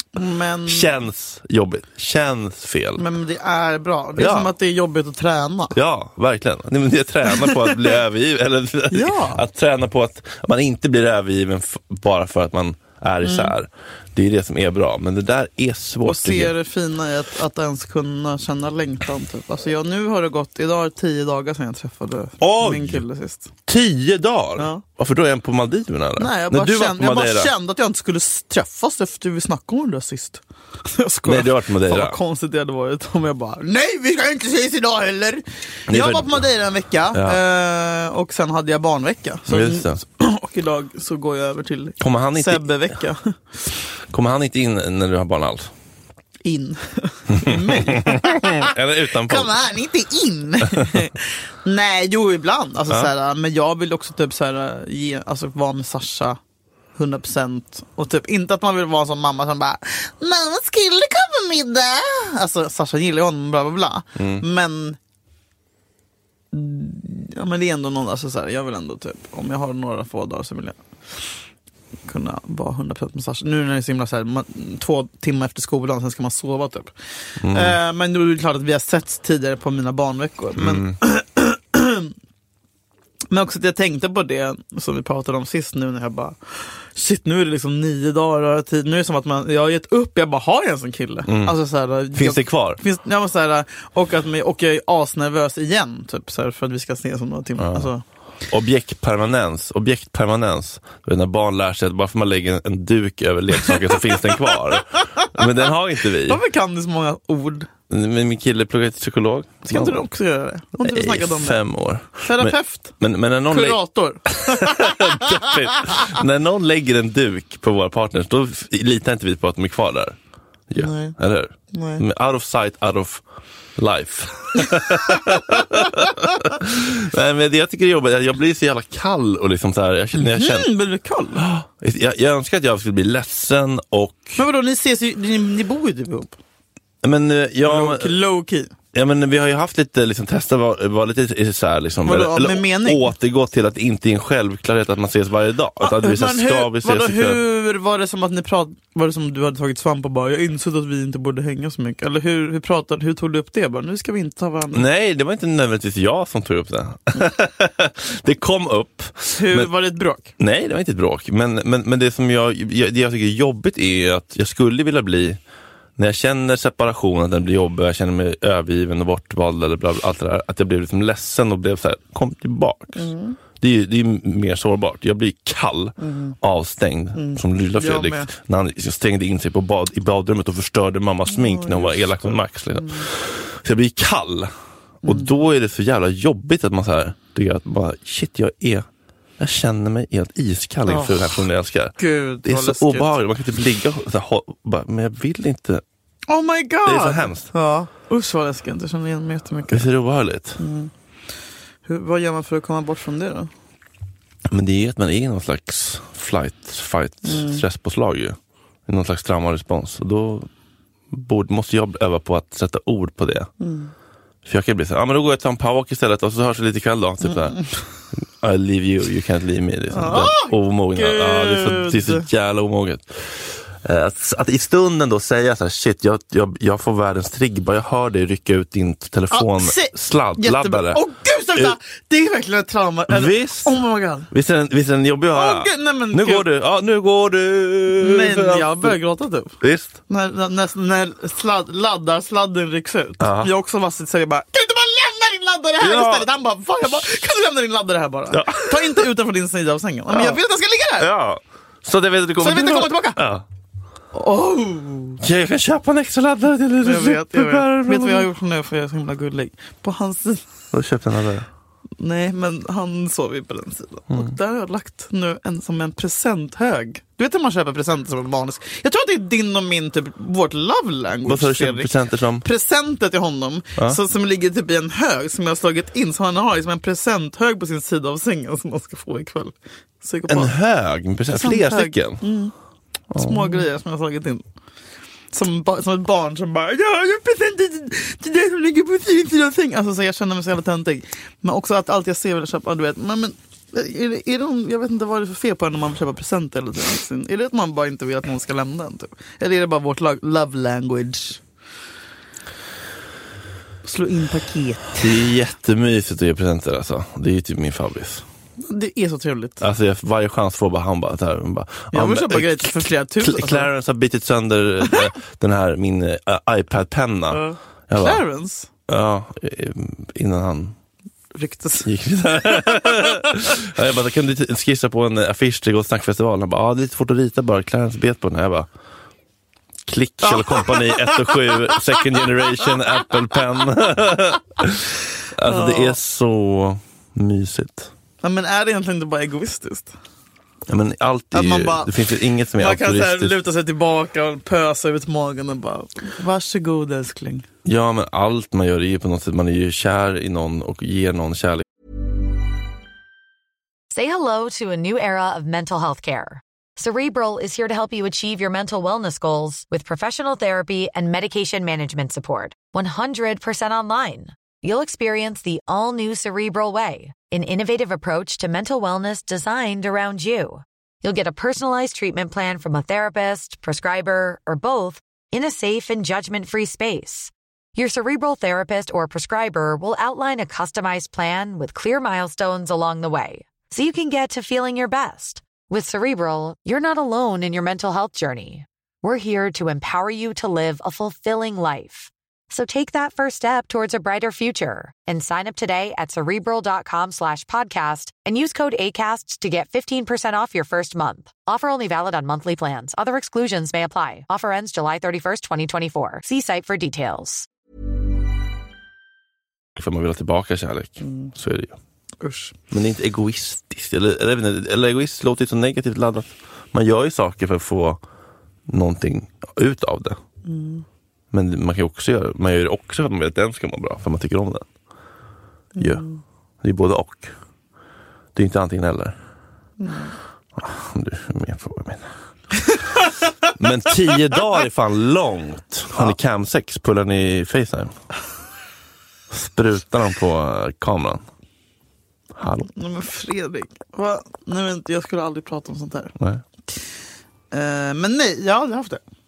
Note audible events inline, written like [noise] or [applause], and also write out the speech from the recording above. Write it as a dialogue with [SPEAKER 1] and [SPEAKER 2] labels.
[SPEAKER 1] Men,
[SPEAKER 2] Känns jobbigt. Känns fel.
[SPEAKER 1] men det är bra. Det är
[SPEAKER 2] Ja.
[SPEAKER 1] som att det är jobbigt att träna.
[SPEAKER 2] Ja, verkligen. Nej, men Jag tränar på
[SPEAKER 1] [laughs]
[SPEAKER 2] att bli övergiven. Eller,
[SPEAKER 1] Ja.
[SPEAKER 2] Att träna på att man inte blir övergiven f- bara för att man är isär. Det är det som är bra. Men det där är svårt.
[SPEAKER 1] Mm. Och
[SPEAKER 2] tycker
[SPEAKER 1] ser det fina i att, att ens kunna känna längtan. Typ. Alltså jag, nu har det gått, idag är det tio dagar sedan jag träffade
[SPEAKER 2] Oj!
[SPEAKER 1] min kille sist.
[SPEAKER 2] Tio dagar?
[SPEAKER 1] Ja.
[SPEAKER 2] Varför då? Är en på Maldiverna eller?
[SPEAKER 1] Nej, jag
[SPEAKER 2] När
[SPEAKER 1] bara,
[SPEAKER 2] du var
[SPEAKER 1] kände,
[SPEAKER 2] på
[SPEAKER 1] jag bara
[SPEAKER 2] Madeira.
[SPEAKER 1] kände att jag inte skulle s- träffas efter vi snackade om det där sist. [laughs] Jag skojar.
[SPEAKER 2] Nej, du har varit på Madeira.
[SPEAKER 1] Fan vad konstigt det hade varit om jag bara, nej vi ska inte ses idag heller. Jag
[SPEAKER 2] för-
[SPEAKER 1] var på Madeira en vecka
[SPEAKER 2] Ja.
[SPEAKER 1] eh, och sen hade jag barnvecka. Så,
[SPEAKER 2] Just det.
[SPEAKER 1] [clears throat] Och idag så går jag över till
[SPEAKER 2] Kommer han, inte,
[SPEAKER 1] Sebbe-vecka. [laughs]
[SPEAKER 2] kommer han inte in när du har barn alls?
[SPEAKER 1] In. I mig.
[SPEAKER 2] Eller utanför?
[SPEAKER 1] Kom här, inte in! Nej, jo ibland. Alltså,
[SPEAKER 2] Ja.
[SPEAKER 1] såhär, men jag vill också typ såhär, ge, alltså, vara med Sasha 100% och typ inte att man vill vara som mamma som bara Mamma skulle komma middag! Alltså Sasha gillar ju honom bla bla bla. Men Ja men det är ändå någon, alltså såhär, jag vill ändå typ, om jag har några få dagar så vill jag kunna vara 100% med Sasha. Nu när det är så himla såhär, man, två timmar efter skolan, sen ska man sova typ.
[SPEAKER 2] Mm.
[SPEAKER 1] Eh, men då är det klart att vi har sett tidigare på mina barnveckor.
[SPEAKER 2] Mm.
[SPEAKER 1] Men, [clears throat] men också att jag tänkte på det som vi pratade om sist nu när jag bara Shit nu är det liksom nio dagar och jag har tid. Nu är det som att man, jag har gett upp, jag bara har jag en sån kille? Alltså, så här,
[SPEAKER 2] Mm. Finns
[SPEAKER 1] jag,
[SPEAKER 2] det kvar?
[SPEAKER 1] Finns, jag var så här, och, att, mig- och jag är asnervös igen typ, så här, för att vi ska ses om några timmar. Alltså,
[SPEAKER 2] Objektpermanens. Objektpermanens. Du vet, när barn lär sig att bara för man lägger en, en duk över leksaken så finns den kvar.
[SPEAKER 1] [laughs]
[SPEAKER 2] Men den har inte vi.
[SPEAKER 1] varför kan du så många ord?
[SPEAKER 2] Men min kille pluggar till psykolog.
[SPEAKER 1] Ska inte du också göra det? Har inte vi
[SPEAKER 2] Nej,
[SPEAKER 1] snackat om det?
[SPEAKER 2] fem år.
[SPEAKER 1] Terapeut,
[SPEAKER 2] Men, men när, någon lä-
[SPEAKER 1] kurator.
[SPEAKER 2] [laughs] när någon lägger en duk på våra partners, då f- litar inte vi på att de är kvar där. Ja.
[SPEAKER 1] Nej.
[SPEAKER 2] Eller hur?
[SPEAKER 1] Nej.
[SPEAKER 2] Men Out of sight, out of life. [laughs] Nej, men det jag tycker är jobbigt, är att jag blir så jävla kall och liksom så här, jag, känner- när jag, känner,
[SPEAKER 1] Mm, blir
[SPEAKER 2] [gasps]
[SPEAKER 1] du kall?
[SPEAKER 2] jag, jag önskar att jag skulle bli ledsen och...
[SPEAKER 1] Men vadå, ni ses ju, ni, ni bor ju typ ihop.
[SPEAKER 2] Men, eh, jag,
[SPEAKER 1] Low- Low key.
[SPEAKER 2] Ja men vi har ju haft lite, liksom testa var, var lite isär liksom.
[SPEAKER 1] Vadå, med mening?
[SPEAKER 2] återgå till att det inte är en självklarhet att man ses varje dag. Utan att vi så här,
[SPEAKER 1] Men hur,
[SPEAKER 2] ska vi ses
[SPEAKER 1] vadå,
[SPEAKER 2] ikväll?
[SPEAKER 1] hur var det som att ni prat, var det som du hade tagit svamp och bara jag insåg att vi inte borde hänga så mycket? Eller hur, hur pratade, hur tog du upp det? Bara, nu ska vi inte ta varandra.
[SPEAKER 2] Nej, det var inte nödvändigtvis jag som tog upp det. [laughs] det kom upp.
[SPEAKER 1] hur
[SPEAKER 2] men-
[SPEAKER 1] var det ett bråk?
[SPEAKER 2] Nej, det var inte ett bråk. Men, men, men det som jag, jag, det jag tycker är jobbigt är att jag skulle vilja bli, när jag känner separation, att den blir jobbig, jag känner mig övergiven och bortvald eller bla, bla, allt det där, att jag blev liksom ledsen och blev så här, kom tillbaks. Det är ju det är ju mer sårbart. Jag blir kall, avstängd, som Lilla
[SPEAKER 1] Jag
[SPEAKER 2] Fredrik
[SPEAKER 1] med.
[SPEAKER 2] när han stängde in sig på bad, i badrummet och förstörde mammas smink när hon var elak mot Max. Liksom. Så jag blir kall. Och då är det så jävla jobbigt att man så här, tycker att bara, shit, jag är jag känner mig helt iskall inför
[SPEAKER 1] Åh,
[SPEAKER 2] den här personen jag älskar.
[SPEAKER 1] Gud
[SPEAKER 2] Det är
[SPEAKER 1] vad
[SPEAKER 2] så
[SPEAKER 1] läskigt.
[SPEAKER 2] obehagligt. Man kan typ ligga och så här, ha- bara, men jag vill inte.
[SPEAKER 1] Oh my god!
[SPEAKER 2] Det är så hemskt.
[SPEAKER 1] Ja. Usch vad läskigt, jag känner igen mig
[SPEAKER 2] Visst
[SPEAKER 1] jättemycket.
[SPEAKER 2] är det obehagligt?
[SPEAKER 1] Hur, vad gör man för att komma bort från det då?
[SPEAKER 2] Men det är att man är i någon slags flight, fight, stresspåslag ju. I Någon slags traumarespons. Och då borde, måste jag öva på att sätta ord på det. För jag kan bli så här, ah, men då går jag och tar en powerwalk istället och så hörs vi lite ikväll då. Typ där. I leave you, you can't leave me. Liksom. Den omogna. Ja, det, är så, det är så
[SPEAKER 1] Ah, gud.
[SPEAKER 2] jävla omoget. Eh, Att, att i stunden då säga så här, shit, jag, jag, jag får världens trigg bara jag hör dig rycka ut din
[SPEAKER 1] Ah, se-
[SPEAKER 2] telefonsladdladdare.
[SPEAKER 1] Åh gud sluta! Det är verkligen ett trauma. Eller-
[SPEAKER 2] Eh. Visst.
[SPEAKER 1] Oh my god.
[SPEAKER 2] Visst är den, visst är den jobbig att höra?
[SPEAKER 1] Åh, gud, nej, men
[SPEAKER 2] nu
[SPEAKER 1] gud.
[SPEAKER 2] går du, ja nu går du.
[SPEAKER 1] Men jag börjar gråta typ.
[SPEAKER 2] Visst?
[SPEAKER 1] När, när- när, när sladd, laddar sladden rycks ut.
[SPEAKER 2] Ja.
[SPEAKER 1] Jag också var så jag bara Kan du inte bara lämna din laddare här
[SPEAKER 2] Ja.
[SPEAKER 1] istället? Han bara, Fan, jag bara Kan du lämna din laddare här bara?
[SPEAKER 2] Ja.
[SPEAKER 1] Ta inte ut den från din sida av sängen. Men jag vill att den ska ligga där!
[SPEAKER 2] Ja. Så att jag vet att du kommer
[SPEAKER 1] Så jag vet att du kommer tillbaka.
[SPEAKER 2] Ja.
[SPEAKER 1] Oh,
[SPEAKER 2] Ja, jag kan köpa en extra laddare till dig.
[SPEAKER 1] jag vet, jag vet. Vet du vad jag har gjort nu för jag är så himla gullig? På hans sida.
[SPEAKER 2] Då köpte jag en laddare.
[SPEAKER 1] Nej, men han sov ju på den sidan.
[SPEAKER 2] Mm.
[SPEAKER 1] Och där har jag lagt nu en som en presenthög. Du vet när man köper presenter som en vanlig... Jag tror att det är din och min, typ, vårt love language,
[SPEAKER 2] Vad sa du köpte
[SPEAKER 1] Fredrik.
[SPEAKER 2] presenter som?
[SPEAKER 1] presenter till honom så, som ligger typ i en hög som jag har slagit in. Så han har liksom en presenthög på sin sida av sängen som han ska få ikväll.
[SPEAKER 2] En
[SPEAKER 1] Psykopat.
[SPEAKER 2] hög med presenter?
[SPEAKER 1] Sån
[SPEAKER 2] Flera
[SPEAKER 1] hög. Mm.
[SPEAKER 2] stycken?
[SPEAKER 1] Små grejer som jag har slagit in. Som, ba- som ett barn som bara Jag har en present till- till dig som ligger på din sida av sängen. Alltså så jag känner mig så jävla töntig. Men också att allt jag ser vill jag köpa. Du vet, men, men Är det, är det, någon- jag vet inte vad det är för fel på en när man vill köpa presenter eller någonsin. Är det att man bara inte vill att någon ska lämna en? Typ? Eller är det bara vårt lag- love language? Slå in paket.
[SPEAKER 2] Det är jättemysigt att ge presenter alltså. Det är ju typ min favorit.
[SPEAKER 1] Det är så trevligt.
[SPEAKER 2] Alltså jag, varje chans får bara han bara, det här, bara
[SPEAKER 1] Jag
[SPEAKER 2] "Ja,
[SPEAKER 1] vill
[SPEAKER 2] men,
[SPEAKER 1] köpa alltså."
[SPEAKER 2] eh,
[SPEAKER 1] grejer för flera tusen.
[SPEAKER 2] Cl- Clarence har bitit sönder eh, den här, min eh, iPad-penna.
[SPEAKER 1] Ja.
[SPEAKER 2] Jag bara,
[SPEAKER 1] Alltså, Clarence?
[SPEAKER 2] ja, eh, innan han
[SPEAKER 1] Ryktes.
[SPEAKER 2] gick vidare. [laughs] Ja, jag bara, kan du t- skissa på en eh, affisch till Gott snackfestivalen? Han bara, ja det är lite svårt att rita bara, Clarence bet på den. här." Jag bara, Klick Kjell Company 1 och 7, second generation Apple Pen. [laughs] alltså det är så mysigt.
[SPEAKER 1] Ja, men är det egentligen inte bara egoistiskt?
[SPEAKER 2] Ja, men allt är
[SPEAKER 1] Att man
[SPEAKER 2] ju,
[SPEAKER 1] bara-
[SPEAKER 2] det finns ju inget som är
[SPEAKER 1] Man kan så här,
[SPEAKER 2] altruistiskt.
[SPEAKER 1] luta sig tillbaka och pösa ut magen och bara varsågod älskling.
[SPEAKER 2] Ja, men allt man gör är ju på något sätt, man är ju kär i någon och ger någon kärlek.
[SPEAKER 3] Say hello to a new era of mental health care. Cerebral is here to help you achieve your mental wellness goals with professional therapy and medication management support. 100% online. You'll experience the all new Cerebral Way, an innovative approach to mental wellness designed around you. You'll get a personalized treatment plan from a therapist, prescriber, or both in a safe and judgment free space. Your cerebral therapist or prescriber will outline a customized plan with clear milestones along the way so you can get to feeling your best. With Cerebral, you're not alone in your mental health journey. We're here to empower you to live a fulfilling life. So take that first step towards a brighter future and sign up today at cerebral.com slash podcast and use code ACAST to get 15% off your first month. Offer only valid on monthly plans. Other exclusions may apply. Offer ends July 31st, 2024. See site for details.
[SPEAKER 2] För man vill ha tillbaka kärlek.
[SPEAKER 1] Mm.
[SPEAKER 2] Så är det ju.
[SPEAKER 1] Usch.
[SPEAKER 2] Men det är inte egoistiskt. Eller, eller, jag vet inte, eller egoist låter ju så negativt laddat. Man gör ju saker för att få någonting ut av det. Men man kan ju också göra man gör det också för att man vill att den ska må bra, för man tycker om den. Ju. Det är både och. Det är inte antingen eller. Om Du är med [laughs] på vad jag menar. Men tio dagar är fan långt. Har ni cam 6? Pullar ni Facetime? Sprutar de på eh, kameran? Hallå?
[SPEAKER 1] Nej men Fredrik. Va? Nej, men, jag skulle aldrig prata om sånt här.
[SPEAKER 2] Nej.
[SPEAKER 1] Eh, men nej, jag har aldrig haft det.